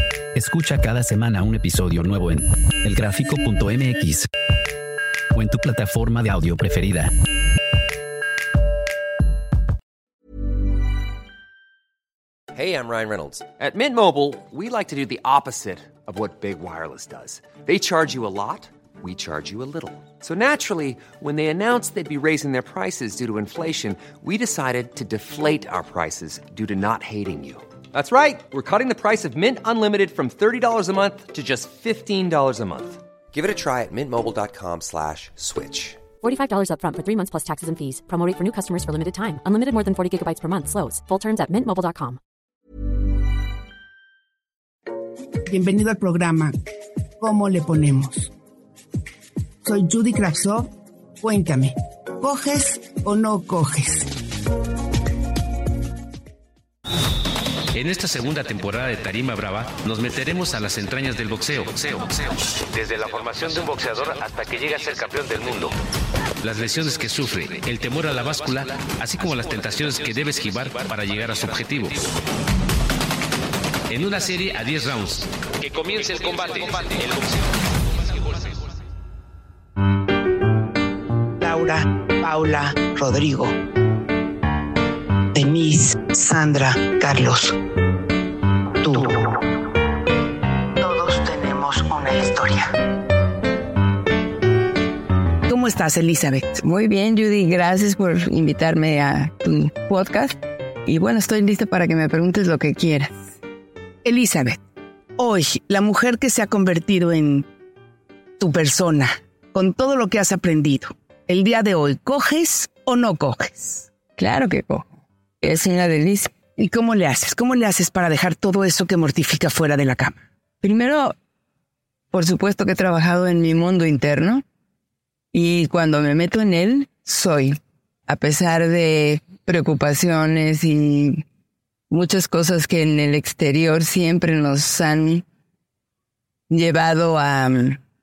Escucha cada semana un episodio nuevo en elgráfico.mx o en tu plataforma de audio preferida. Hey, I'm Ryan Reynolds. At Mint Mobile, we like to do the opposite of what Big Wireless does. They charge you a lot, we charge you a little. So naturally, when they announced they'd be raising their prices due to inflation, we decided to deflate our prices due to not hating you. That's right. We're cutting the price of Mint Unlimited from $30 a month to just $15 a month. Give it a try at mintmobile.com slash switch. $45 upfront for three months plus taxes and fees. Promote for new customers for limited time. Unlimited more than 40 gigabytes per month. Slows. Full terms at mintmobile.com. Bienvenido al programa ¿Cómo le ponemos? Soy Judy Kravsov. Cuéntame, ¿coges o no coges? En esta segunda temporada de Tarima Brava nos meteremos a las entrañas del boxeo. boxeo, boxeo. Desde la formación de un boxeador hasta que llega a ser campeón del mundo. Las lesiones que sufre, el temor a la báscula, así como las tentaciones que debe esquivar para llegar a su objetivo. En una serie a 10 rounds. Que comience el combate. El Laura, Paula, Rodrigo, Denise, Sandra, Carlos. Tú. Todos tenemos una historia. ¿Cómo estás, Elizabeth? Muy bien, Judy. Gracias por invitarme a tu podcast. Y bueno, estoy lista para que me preguntes lo que quieras. Elizabeth, hoy, la mujer que se ha convertido en tu persona, con todo lo que has aprendido, el día de hoy, ¿coges o no coges? Claro que cojo. Es una delicia. ¿Y cómo le haces? ¿Cómo le haces para dejar todo eso que mortifica fuera de la cama? Primero, por supuesto que he trabajado en mi mundo interno y cuando me meto en él, soy, a pesar de preocupaciones y muchas cosas que en el exterior siempre nos han llevado a,